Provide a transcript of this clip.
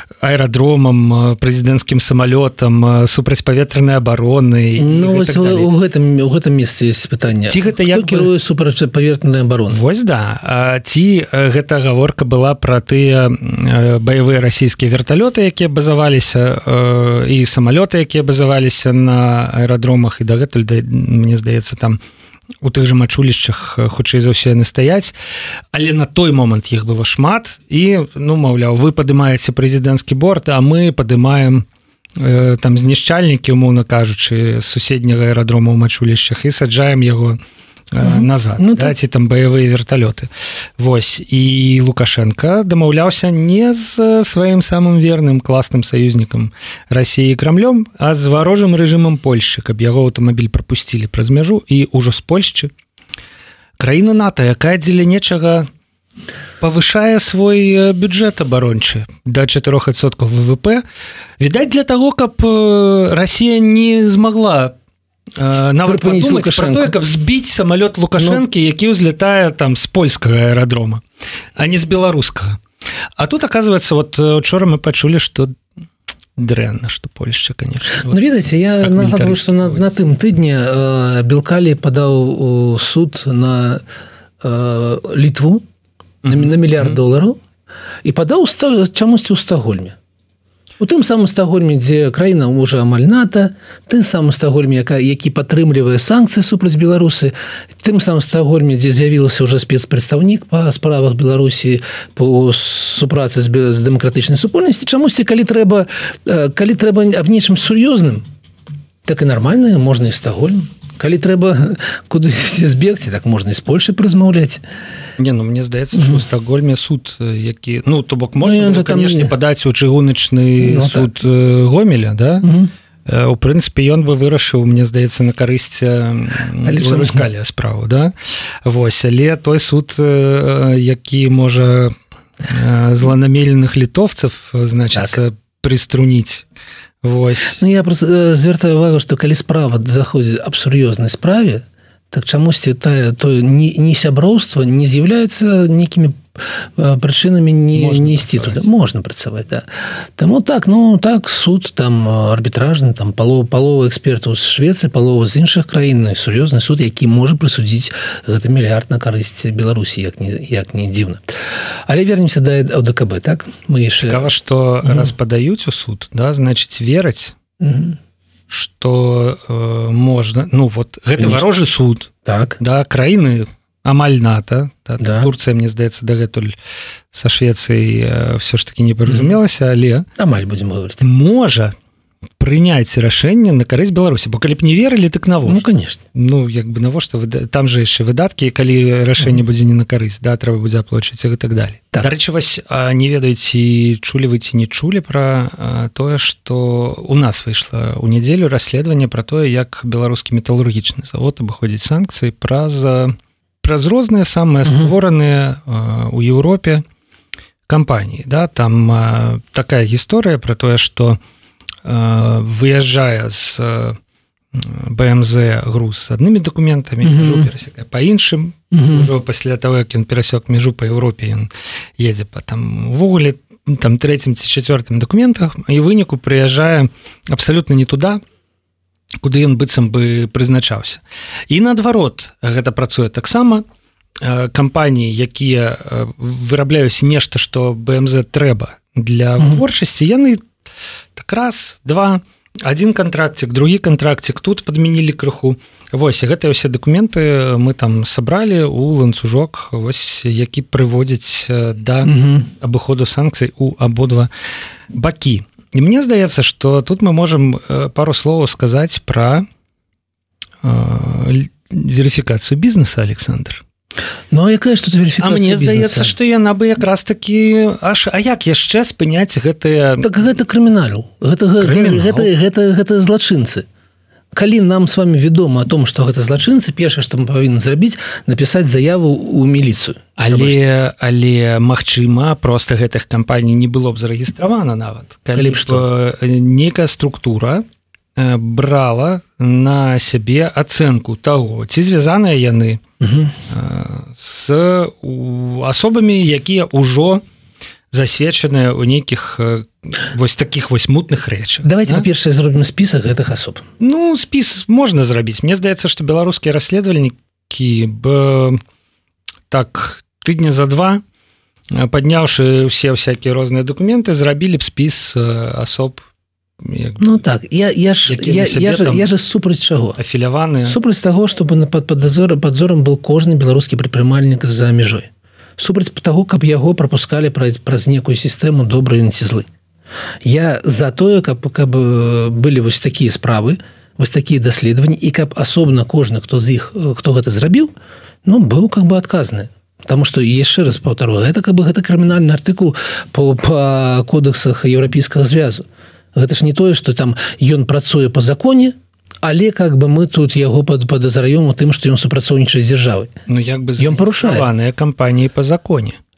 аэрадромам прэзідэнцкім самалётам супрацьпаветранай абароны ну, у гэтым у гэтым месцы есть пытанне ці гэта як бы... супрацьпаветраная абарона Вось да. Ці гэта гаворка была пра тыя баявыя расійскія верталёты якія базаваліся і самалёты якія базаваліся на аэрадромах і дагэтуль да, мне здаецца там у у тых жа мачулішчах хутчэй за ўсё яны стаяць але на той момант іх было шмат і ну маўляў вы падымаеце прэзідэнцкі борт а мы падымаем э, там знішчальнікі умоўна кажучы суседняга аэрадрома ў мачулішчах і саджаем яго на угу. назад ну, да, ці там баявыя верталёты Вось. І лукашенко дамаўляўся не з сваім самым верным класным саюзнікам Росіі крамлём а з варожым рэжымам Польшчы каб яго аўтамабіль прапусцілі праз мяжу і ўжо з Польшчы. Краіна нато якая дзеля нечага павышае свой бюджет абарончы да 4сот ввп. Відаць для того каб Росія не змагла нават каб збіць самолет лукашэнкі які ўзлетае там з польскага аэрадрома а не з беларускага А тут оказывается вот учора мы пачулі что дрэнна что Польша конечно. Ну, ведаце я так нагадываю что на, на тым тыдні э, белкалі падаў суд на э, літву на, на мільярд долараў і падаў чамусьці ў стагольме у тым самым стагольме дзе краіна можа амаль ната тым самым стагольме якая які падтрымлівае санкцыі супраць беларусы тым самым стагольме дзе з'явілася уже спецпрадстаўнік па справах беларусі по супрацы з з дэмакратычнай супольнасці чамусьці калі трэба калі трэба аб нечым сур'ёзным так і нармальна можна і стагольм калі трэба куды збегці так можна з Польшы прызмаўляць не ну мне здаецца mm -hmm. стагольме суд які ну то бок можна ну, конечно не... падаць у чыгуначны ну, суд так. гомеля да mm -hmm. У прынцыпе ён бы вырашыў мне здаецца на карысць рускалі справу да Вось але той суд які можа зланамеленых літовцаў значыцца так. прыструніць Вось. Ну, я просто звяртаю увагу што калі справа заходзіць аб сур'ёзнай справе так чамусьці тая то не, не сяброўства не з'яўляецца нейкімі прычынамі не не ісці туда. Можна працаваць да. Таму так ну так суд там арбітражны там палова палова экспертаў з Швецыі палова з іншых краін сур'ёзны суд які можа прысудзіць гэта мільярд на карысць Беларусі як не як не дзіўна але вернемся да ОДКБ так? Мы яшчэ кава што раз падаюць у суд да значыць вераць что э, можна ну вот гэты варожы суд так. да краіны амаль ната да, да. Турцыя мне здаецца дагэтуль са Швецыяй все ж таки не паразумелася але амаль будем говорить. Можа прыняць рашэнне на карысць беларусі бо калі б не верылі так на ну конечно. Ну як бы навошта там же яшчэ выдаткі калі рашэнне будзе не на карысць да трэба будзе аплочыць і так далее. Так. дарэчы вось не ведаеце чулі вы ці не чулі пра тое что у нас выйшла у нядзелю расследаванне про тое як беларускі металургічны завод абыходзіць санкцыі праз праз розныя самыя створаныя у Еўропе кампаніі да там такая гісторыя про тое что выязджае з бмз груз з аднымі документамі mm -hmm. по іншым mm -hmm. пасля того як ён перасек мяжу по Еўропе ён едзе по там ввогуле там третьим ці четвертым документах і выніку прыязджае абсалютна не туда куды ён быццам бы прызначаўся. І наадварот гэта працуе таксама э, кампаніі якія вырабляюць нешта што бмз трэба для вытворчасці. -hmm. яны так раз два один контрактик другі контрактик тут подмянілі крыху. Вось гэтыя ўсе документы мы там сабралі у ланцужок вось які прыводзіць да абыходу санкцый у абодва бакі і мне здаецца что тут мы можем пару слоў сказаць про верыфікацыю бізнеса Александр. Ну а якая ж тут мне здаецца што яна бы якраз такі аж А як яшчэ спыняць гэтыя так гэта крыміналю гэта Крымінал? гэта, гэта, гэта злачынцы калі нам с вами вядома о том что гэта злачынцы першае што мы павінны зрабіць напісаць заяву у міліцыю але але Мачыма просто гэтых кампаній не было б зарэгістравана нават. Калі б што? некая структура брала на сябе ацэнку таго ці звязаныя яны з асобамі якія ўжо засведчаныя ў нейкіх вось таких вось мутных рэчах давайте па-першае зробім спісак гэтых асоб. Ну спіс можна зрабіць. Мне здаецца што беларускія расследавальнікі б так тыдня за два падняўшы ўсе всякие розныя документы зрабілі б спіс асоб Ну так я я ж я, я, же, я же супраць чаго? афіляваны супраць таго чтобы на пад падазора падзорам был кожны беларускі прадпрымальнік за мяжой супраць таго каб яго пропускалі праз праз некую сістэму добрую ці злы. Я за тое каб каб былі вось такія справы вось такія даследаванні і каб асобна кожны хто з іх хто гэта зрабіў ну быў как бы адказны. Таму што яшчэ раз паўтару гэта каб гэта крымінальны артыкул по па кодексах еўрапейскага звязу. Гэта ж не тое что там ён працуе по законе але как бы мы тут яго под подазраем у тым что ён супрацоўнічае дзяржавы Ну як бы ён парушаваная кампаніі по законе.